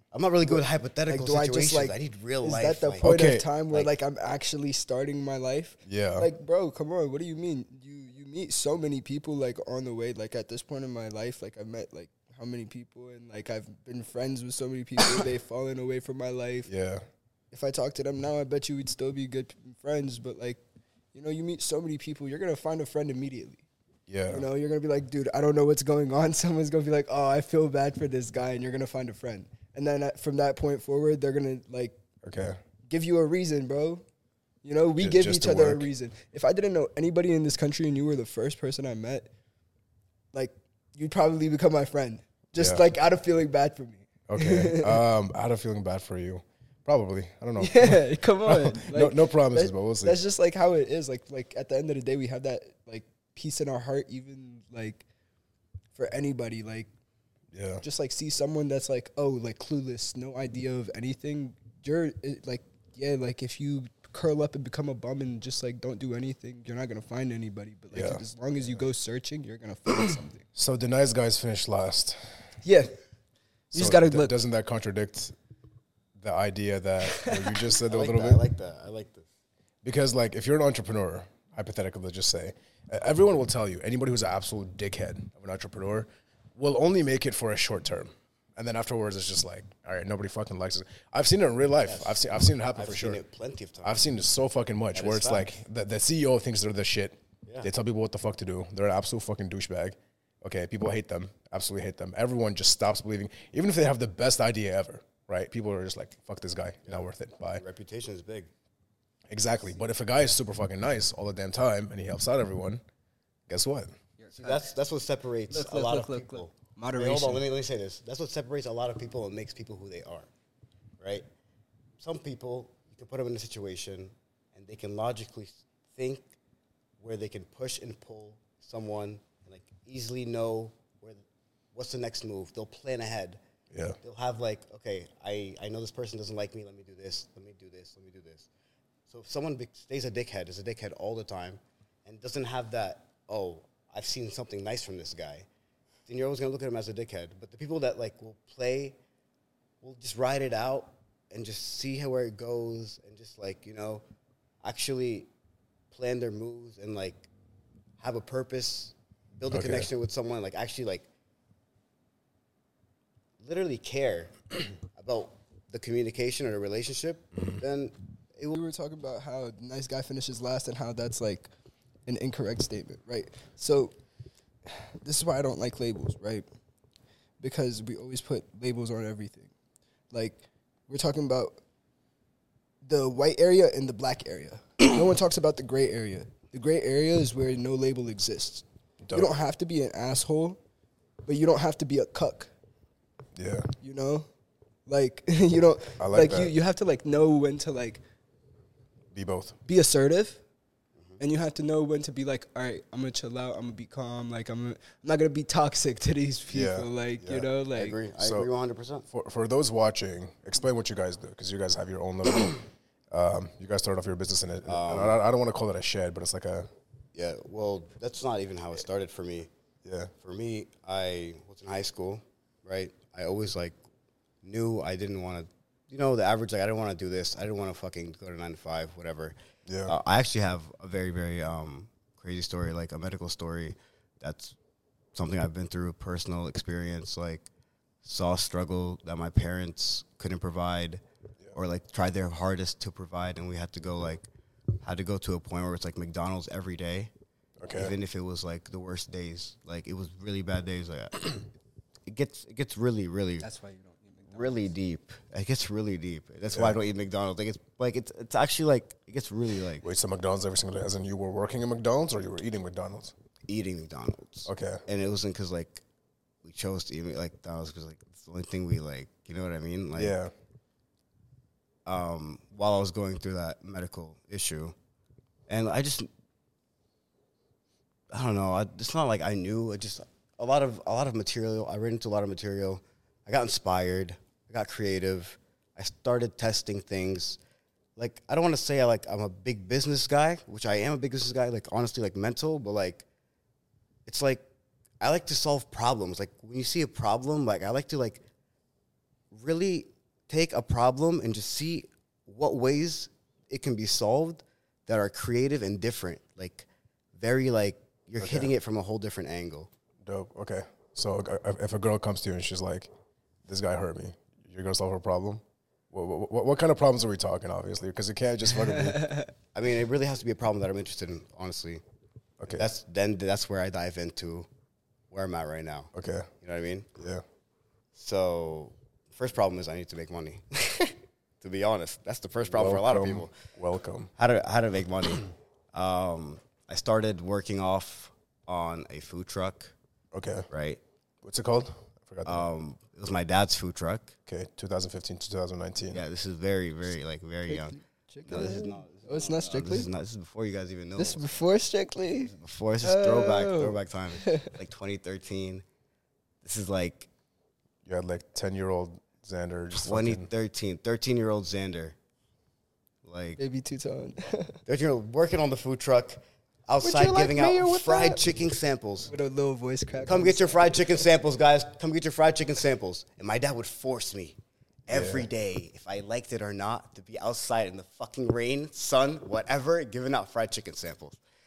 I'm not really good with hypothetical like do I just like? I need real is life. that the like, point Okay. of time where Like- like, I'm actually starting my life? Yeah. Like, bro, come on. What do you mean? You you meet so many people like on the way. Like at this point in my life, like I've met like how many people, and like I've been friends with so many people. they've fallen away from my life. yeah. If I talk to them now, I bet you we'd still be good friends. But like, you know, you meet so many people, you're gonna find a friend immediately. Yeah. You know, you're gonna be like, dude, I don't know what's going on. Someone's gonna be like, oh, I feel bad for this guy, and you're gonna find a friend. And then at, from that point forward, they're gonna like Okay. give you a reason, bro. You know, we Ju- give just each other work. a reason. If I didn't know anybody in this country and you were the first person I met, like you'd probably become my friend. Just Yeah. like out of feeling bad for me. Okay. um, out of feeling bad for you. Probably. I don't know. Yeah, come on. no, Like, no promises, but we'll see. That's just like how it is. Like like at the end of the day, we have that like peace in our heart, even like for anybody. Like Yeah. just like see someone that's like oh like clueless, no idea of anything. You're it, like yeah, like if you curl up and become a bum and just like don't do anything, you're not gonna find anybody. But like Yeah. as long as you go searching, you're gonna find something. So the nice guys finished last. Yeah, you So just gotta d- look. Doesn't that contradict the idea that what you just said I a like little that. bit? I like that. I like this. Because like if you're an entrepreneur, hypothetically, let's just say, uh, everyone will tell you anybody who's an absolute dickhead of an entrepreneur will only make it for a short term. And then afterwards, it's just like, all right, nobody fucking likes it. I've seen it in real life. I've seen, I've seen it happen I've for seen sure. it plenty of times. I've seen it so fucking much That where it's like the, the CEO thinks they're the shit. Yeah. They tell people what the fuck to do. They're an absolute fucking douchebag. Okay, people hate them, absolutely hate them. Everyone just stops believing, even if they have the best idea ever, right? People are just like, fuck this guy, not worth it. Bye. Reputation is big. Exactly. But if a guy is super fucking nice all the damn time and he helps out everyone, guess what? See, that's that's what separates Look, a look, lot look, of look, people. look. Wait, Moderation. hold on, let me let me say this. That's what separates a lot of people and makes people who they are. Right? Some people you can put them in a situation and they can logically think where they can push and pull someone and like easily know where what's the next move. They'll plan ahead. Yeah. They'll have like, okay, I, I know this person doesn't like me. Let me do this. Let me do this. Let me do this. So if someone be- stays a dickhead, is a dickhead all the time, and doesn't have that, oh, I've seen something nice from this guy, then you're always gonna look at him as a dickhead. But the people that like will play, will just ride it out and just see how where it goes, and just like you know, actually plan their moves and like have a purpose, build a Okay. connection with someone, like actually like literally care about the communication or the relationship, Mm-hmm. then it will we were talking about how nice guy finishes last and how that's like an incorrect statement, right? So this is why I don't like labels, right? Because we always put labels on everything. Like we're talking about the white area and the black area. no one talks about the gray area. The gray area is where no label exists. Dope. You don't have to be an asshole, but you don't have to be a cuck Yeah. you know like you don't I like you that. you have to like know when to like Be both. be assertive and you have to know when to be like all right i'm gonna chill out i'm gonna be calm like i'm, I'm not gonna be toxic to these people Yeah, like yeah. you know I like agree. I So- agree 100%. For for those watching, explain what you guys do because you guys have your own little. um, you guys started off your business in it. Um, and I, I don't want to call it a shed, but it's like a Yeah, well, that's not even how it started for me. yeah. For me, I was in high school, right? I always like knew I didn't want to, you know, the average like I didn't want to do this. I didn't want to fucking go to nine to five, whatever. Yeah. Uh, I actually have a very very um, crazy story, like a medical story. That's something I've been through, a personal experience. Like saw struggle that my parents couldn't provide, or like tried their hardest to provide, and we had to go like had to go to a point where it's like McDonald's every day. Okay. Even if it was like the worst days, like it was really bad days. Like it gets it gets really really that's why you don't need McDonald's. Really deep. It gets really deep. That's why I don't eat McDonald's. Like it's like it's it's actually like it gets really like Wait, so McDonald's every single day? As in, you were working at McDonald's or you were eating McDonald's? eating McDonald's. Okay. And it wasn't because like we chose to eat like McDonald's because like it's the only thing we like. You know what I mean? Like yeah. um, while I was going through that medical issue, and I just, I don't know. I, it's not like I knew. I just a lot of a lot of material. I read into a lot of material. I got inspired. I got creative. I started testing things. Like I don't want to say I like I'm a big business guy, which I am a big business guy. Like honestly, like mental, but like it's like I like to solve problems. Like when you see a problem, like I like to like really take a problem and just see what ways it can be solved that are creative and different. Like very like you're Okay. hitting it from a whole different angle. Dope. Okay. So if- if a girl comes to you and she's like, "This guy hurt me," you're gonna solve a problem. What, what, what kind of problems are we talking? Obviously, because it can't just fucking be. I mean, it really has to be a problem that I'm interested in, honestly. Okay. That's then that's where I dive into where I'm at right now. okay. You know what I mean? Yeah. So, first problem is I need to make money. to be honest, that's the first problem for a lot of people. Welcome. How to how to make money? um, I started working off on a food truck, Okay. right? What's it called? I forgot. the- Um, it was my dad's food truck. okay. 2015 to 2019. Yeah, this is very very like very young. No, this is not. oh it's not This strictly is not. This is before you guys even know. this is before strictly before this is throwback Oh. throwback time, like 2013. This is like You had like 10 year old Xander. Just 2013. 13 year old Xander, like baby two-tone 13 year old working on the food truck, outside like giving out fried that? chicken samples. with a little voice crack Come get your fried chicken samples, guys. Come get your fried chicken samples. And my dad would force me every Yeah. day, if I liked it or not, to be outside in the fucking rain, sun, whatever, giving out fried chicken samples.